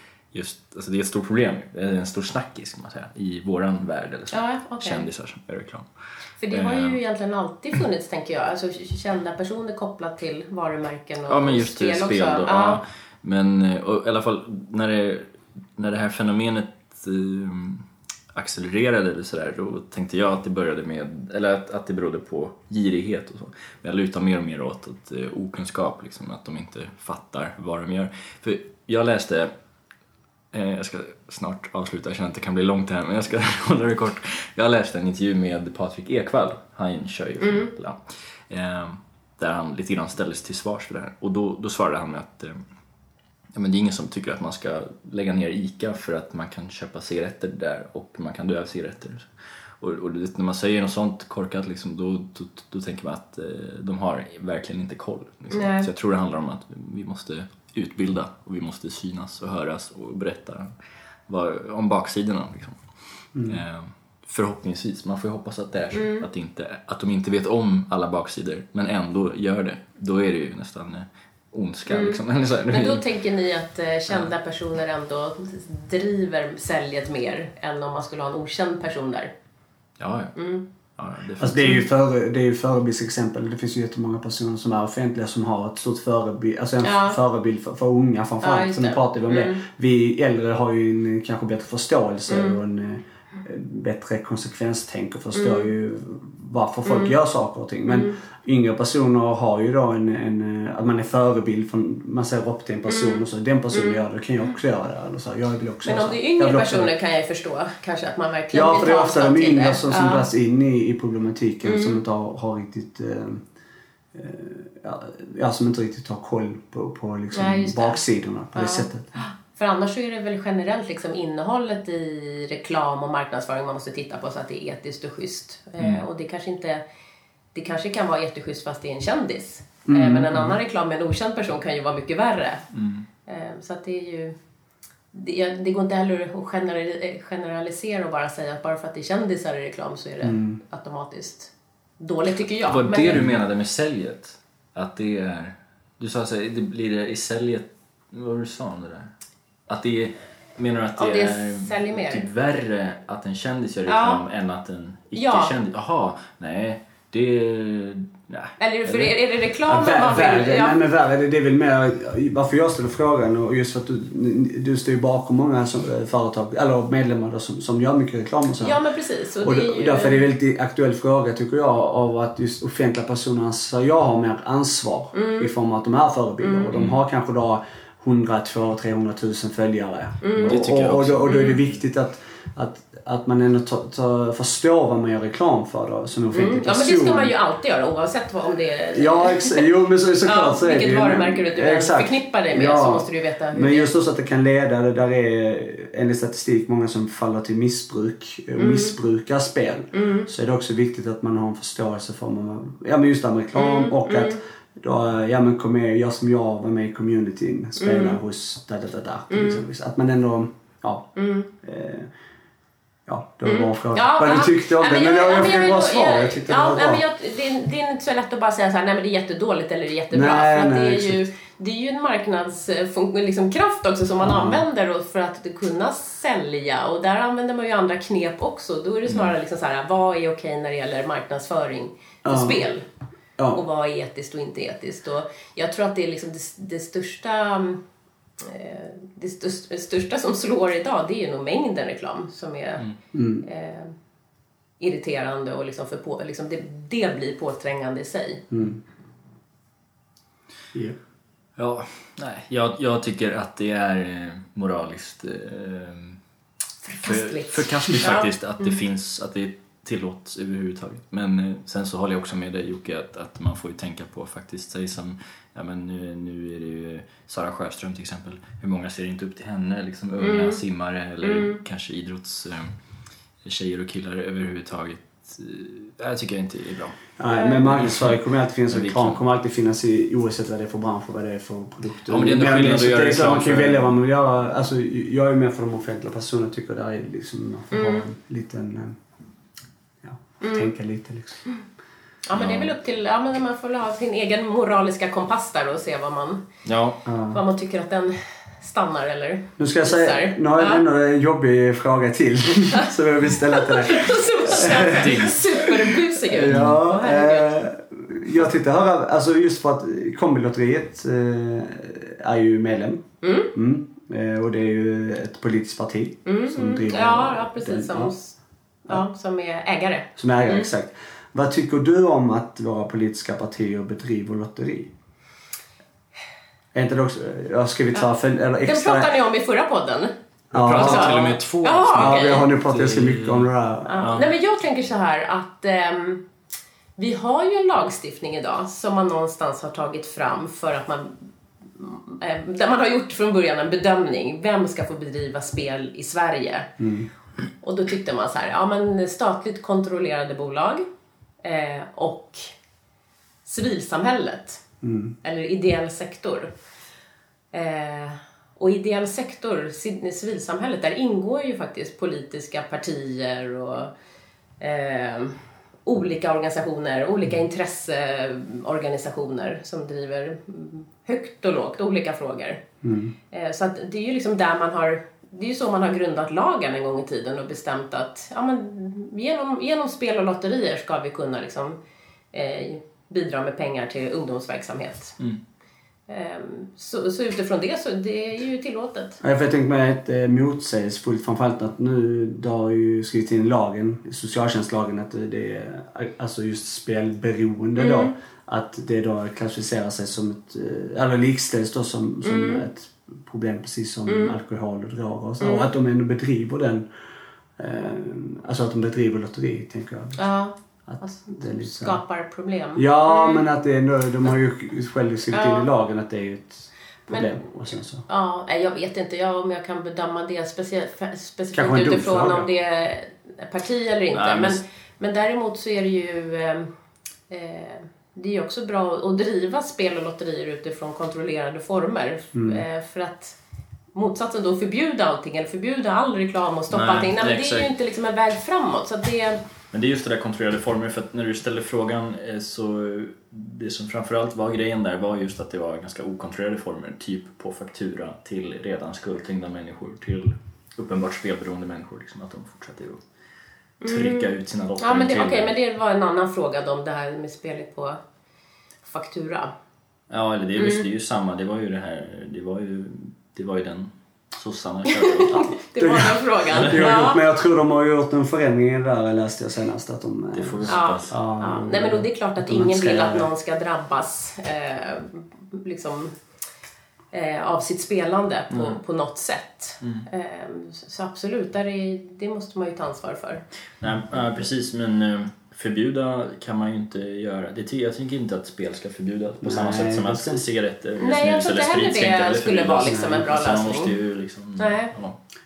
just, alltså det är ett stort problem, det är en stor snackis kan man säga, i våran värld eller så. Ja, okay. Kändisar som gör reklam. För det har ju uh, egentligen alltid funnits tänker jag, alltså kända personer kopplat till varumärken och Ja men just spel, spel också. Då, ja. Men i alla fall när det, när det här fenomenet uh, accelererade eller sådär då tänkte jag att det började med, eller att, att det berodde på girighet och så. Men jag lutar mer och mer åt att, uh, okunskap, liksom, att de inte fattar vad de gör. För jag läste Eh, jag ska snart avsluta, jag känner att det kan bli långt här men jag ska hålla det kort. Jag läste en intervju med Patrik Ekwall, han kör ju mm. eh, där han lite grann ställdes till svars för det här. Och då, då svarade han med att eh, ja, men det är ingen som tycker att man ska lägga ner ICA för att man kan köpa cigaretter där och man kan dö av cigaretter. Och, och när man säger något sånt korkat liksom, då, då, då tänker man att eh, de har verkligen inte koll. Liksom. Så jag tror det handlar om att vi måste utbilda och vi måste synas och höras och berätta vad, om baksidorna. Liksom. Mm. Eh, förhoppningsvis, man får ju hoppas att det är så. Mm. Att, inte, att de inte vet om alla baksidor men ändå gör det. Då är det ju nästan eh, ondska. Mm. Liksom. Men då tänker ni att eh, kända personer ändå driver säljet mer än om man skulle ha en okänd person där? Ja, ja. Mm. Ja, det, alltså det är ju före, det är ju förebildsexempel. Det finns ju jättemånga personer som är offentliga som har ett stort förebild, alltså en ja. förebild för, för unga framförallt. Ja, så nu pratar vi om mm. det. Vi äldre har ju en kanske bättre förståelse mm. och en, en eh, bättre konsekvenstänk och förstår mm. ju varför folk mm. gör saker och ting. Men mm. Yngre personer har ju då en, en, att man är förebild. Från, man ser upp till en person mm. och så den personen mm. gör det, då kan jag också göra det. Eller så, jag vill också Men om det är yngre personer kan jag förstå kanske att man verkligen Ja, för det är ofta de yngre som, som ja. dras in i, i problematiken mm. som inte har, har riktigt eh, eh, ja, som inte riktigt har koll på, på liksom ja, baksidorna på ja. det sättet. För annars så är det väl generellt liksom innehållet i reklam och marknadsföring man måste titta på så att det är etiskt och schysst. Eh, mm. Eh, och det kanske inte det kanske kan vara etiskt schysst fast det är en kändis. Eh, mm. Eh, men en annan reklam med en okänd person kan ju vara mycket värre. Mm. Eh, så att det är ju det, det, går inte heller att generalisera och bara säga att bara för att det är kändisar i reklam så är det mm. automatiskt dåligt tycker jag. Var det men, du menade med säljet? Att det är... Du sa så här, det blir det i säljet... Vad var det du sa om det där? Att det är, menar du att det, det är typ värre att en kändis gör reklam ja. än att en icke-kändis? Ja. Jaha, nej. Det... Nej. Eller för är, är det reklam ja, man vill? Ja. Nej men värre, det är väl mer varför jag ställer frågan och just för att du, du står ju bakom många som, företag, eller medlemmar då, som, som gör mycket reklam och så. Ja men precis. Och, och, det är ju... därför är det en väldigt aktuell fråga tycker jag av att just offentliga personer anser jag har mer ansvar mm. i form av att de är förebilder mm. och de har kanske då 100, 200, 300 000 följare. Mm. Det tycker jag också. Och, då, och då är det mm. viktigt att, att, att man ändå ta, ta, förstår vad man gör reklam för då, som offentlig mm. Ja men det ska man ju alltid göra oavsett vad, om det är... Ja exakt, jo men så, såklart ja, så är det Vilket varumärke du exakt. förknippar dig med ja, så måste du ju veta hur Men just också att det kan leda, det där är enligt statistik många som faller till missbruk och mm. missbrukar spel. Mm. Så är det också viktigt att man har en förståelse för ja, men just det med reklam mm. och att då, ja men kom med, jag som jag var med i communityn, spelar mm. hos da da da da. Mm. Att man ändå, ja. Mm. Eh, ja, det var mm. bra fråga. Ja, vad du tyckte om det. Men jag, jag, fick ett bra svar. Jag tyckte ja, det var bra. Men jag, det, det, är inte så lätt att bara säga så här, nej men det är jättedåligt eller det är jättebra. Nej, för nej, det är ju det är ju en marknadskraft liksom, också som man mm. använder för att kunna sälja och där använder man ju andra knep också. Då är det snarare mm. liksom så här, vad är okej när det gäller marknadsföring för spel? Ja. Och vad är etiskt och inte etiskt. Och jag tror att det är liksom det, det största eh, det största, som slår idag det är ju nog mängden reklam som är Mm. eh, irriterande och liksom för på, liksom det, det blir påträngande i sig. Mm. Ja. Ja, nej. Jag, jag tycker att det är eh, moraliskt eh, för, Förkastligt. förkastligt Ja. faktiskt att det finns, att det tillåts överhuvudtaget. Men eh, sen så håller jag också med dig Jocke att, att man får ju tänka på faktiskt, säg som, ja men nu, nu är det ju Sara Sjöström till exempel. Hur många ser inte upp till henne, liksom unga Mm. simmare eller kanske idrotts eh, tjejer och killar överhuvudtaget. Eh, Jag tycker jag inte är bra. Nej, men marknadsföring kommer alltid finnas och reklam kommer alltid finnas i, oavsett vad det är för bransch och vad det är för produkter. Ja, men det är ändå skillnad att göra det reklam Man kan ju för- välja vad man vill göra. Alltså, jag är med för de offentliga personerna tycker där är liksom, man får Mm. ha en liten... eh, Ja, tänka lite liksom. Ja men det är väl upp till, ja men man får ha sin egen moraliska kompass där och se vad man, Ja, vad man tycker att den stannar eller Nu ska jag säga, nu har jag Ja. en jobbig fråga till. så jag vill ställa till dig. Super- Superbusig ut. Ja, eh, jag tänkte höra, alltså just för att Kombilotteriet eh, är ju medlem. Mm. Mm. Eh, och det är ju ett politiskt parti Mm, som mm. driver Ja, ja precis. den, Som, ja, ja, som är ägare. som ägare, Mm. exakt. Vad tycker du om att våra politiska partier bedriver lotteri? Är inte det också, ja, ska vi ta för, eller Den extra... pratade ni om i förra podden. vi har Ja. pratat Ja. till och med två Ja. Ja, vi har nu pratat ganska mycket om det där. Ja. Ja. Nej, men jag tänker så här att ehm, vi har ju en lagstiftning idag som man någonstans har tagit fram för att man eh, där man har gjort från början en bedömning. Vem ska få bedriva spel i Sverige? Och då tyckte man så här, ja men statligt kontrollerade bolag eh, och civilsamhället. Eller ideell sektor. Eh, och ideell sektor, ci- civilsamhället, där ingår ju faktiskt politiska partier och eh, olika organisationer, olika intresseorganisationer som driver mm, högt och lågt olika frågor. Eh, så att det är ju liksom där man har det är ju så man har grundat lagen en gång i tiden och bestämt att ja, men genom, genom spel och lotterier ska vi kunna liksom, eh, bidra med pengar till ungdomsverksamhet. Ehm, så, så utifrån det så det är ju tillåtet. Ja, för jag tänkte mig att det motsägelsefullt framförallt att nu det har ju skrivit in i lagen, i socialtjänstlagen att det är alltså just spelberoende då. Att det då klassificerar sig som ett, eh, eller likställs då som, som ett problem precis som alkohol och droger och så. Och att de ändå bedriver den, eh, alltså att de bedriver lotteri tänker jag. Ja, Att alltså, det så- skapar problem. Ja, men att det är ändå, de har ju själv skrivit in Ja. i lagen att det är ju ett Men- problem. och sen så. Ja, jag vet inte jag, om jag kan bedöma det speciellt, specifikt dum utifrån fråga. om det är parti eller inte. Nej, men- men, men däremot så är det ju eh, eh, det är också bra att driva spel och lotterier utifrån kontrollerade former. Mm. Eh, för att motsatsen då förbjuda allting eller förbjuda all reklam och stoppa Nej, allting. Nej, men det är ju inte liksom en väg framåt. Så det, Men det är just det där kontrollerade former för att när du ställer frågan eh, så det som framförallt var grejen där var just att det var ganska okontrollerade former. Typ på faktura till redan skuldtyngda människor till uppenbart spelberoende människor. Liksom, att de fortsatte att trycka ut sina lotter ja, men det, till... okej, men det var en annan fråga då, om det här med spelet på faktura. Ja, eller det är, Mm. ju- det är ju samma. Det var ju det här, det var ju, det var ju den sossarna körde. Det var den frågan. Det har Ja. gjort, men jag tror de har gjort en förändring i det där läste jag senast. Att de, det får vi Ja. hoppas. ja, Ja, nej men då det är klart att inte ingen vill att någon ska drabbas eh, liksom, eh, av sitt spelande på, Mm. på något sätt. Eh, så absolut, där är, det måste man ju ta ansvar för. Nej, precis, men eh, förbjuda kan man ju inte göra. Det jag tycker inte att spel ska förbjudas på samma Nej, sätt som att cigaretter, Nej, jag snus tror eller inte heller sprit ska det inte heller skulle vara liksom en bra man lösning. måste ju liksom... Nej. Ja.